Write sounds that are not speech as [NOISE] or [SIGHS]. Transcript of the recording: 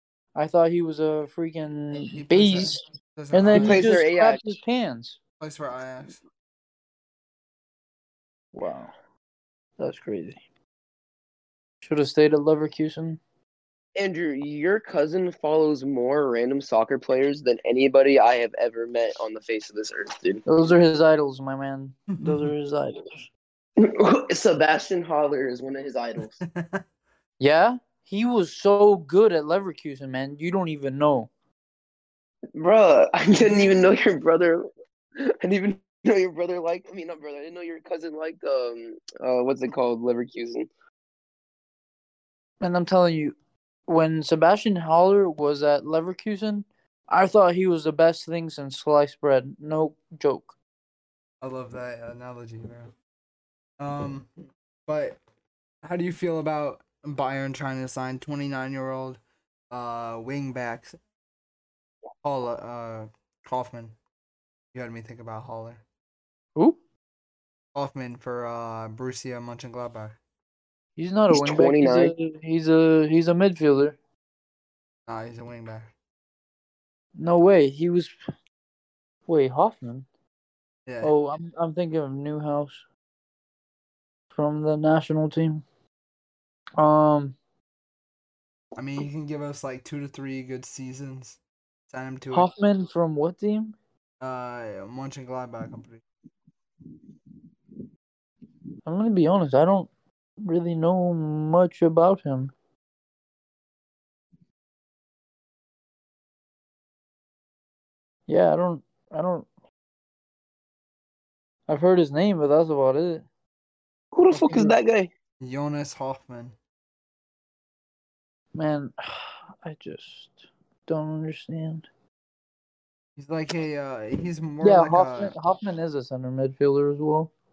I thought he was a He freaking plays at- beast, Doesn't and then Ajax- he, plays just their crapped Ajax. his pants. plays for Ajax. Wow, that's crazy. Should have stayed at Leverkusen. Andrew, your cousin follows more random soccer players than anybody I have ever met on the face of this earth, dude. Those are his idols, my man. Those Mm-hmm. are his idols. [LAUGHS] Sebastian Haller is one of his idols. Yeah, he was so good at Leverkusen, man. You don't even know. Bruh, [LAUGHS] I didn't even know your brother. I didn't even know your brother liked. I mean, not brother. I didn't know your cousin liked. Um, uh, what's it called? Leverkusen. And I'm telling you, when Sebastian Haller was at Leverkusen, I thought he was the best thing since sliced bread. No joke. [LAUGHS] I love that analogy, bro. Um, but how do you feel about Bayern trying to sign 29 year old uh wing backs Paul uh Kaufman? You had me think about Haller. Who? Kaufman for uh Borussia Mönchengladbach. He's not a He's wing back. He's a, he's a he's a midfielder. Nah, he's a wing back. No way. He was. Wait, Hoffman. Yeah. Oh, I'm I'm thinking of Newhouse from the national team. Um, I mean, he can give us like two to three good seasons. Sign him to a Hoffman from what team? uh, Mönchengladbach. I'm pretty- I'm gonna be honest. I don't really know much about him. Yeah, I don't. I don't. I've heard his name, but that's about it. Who the fuck is that guy? Jonas Hoffman. Man, [SIGHS] I just don't understand. He's like a uh, he's more yeah, like Hoffman, Hoffman is a center midfielder as well.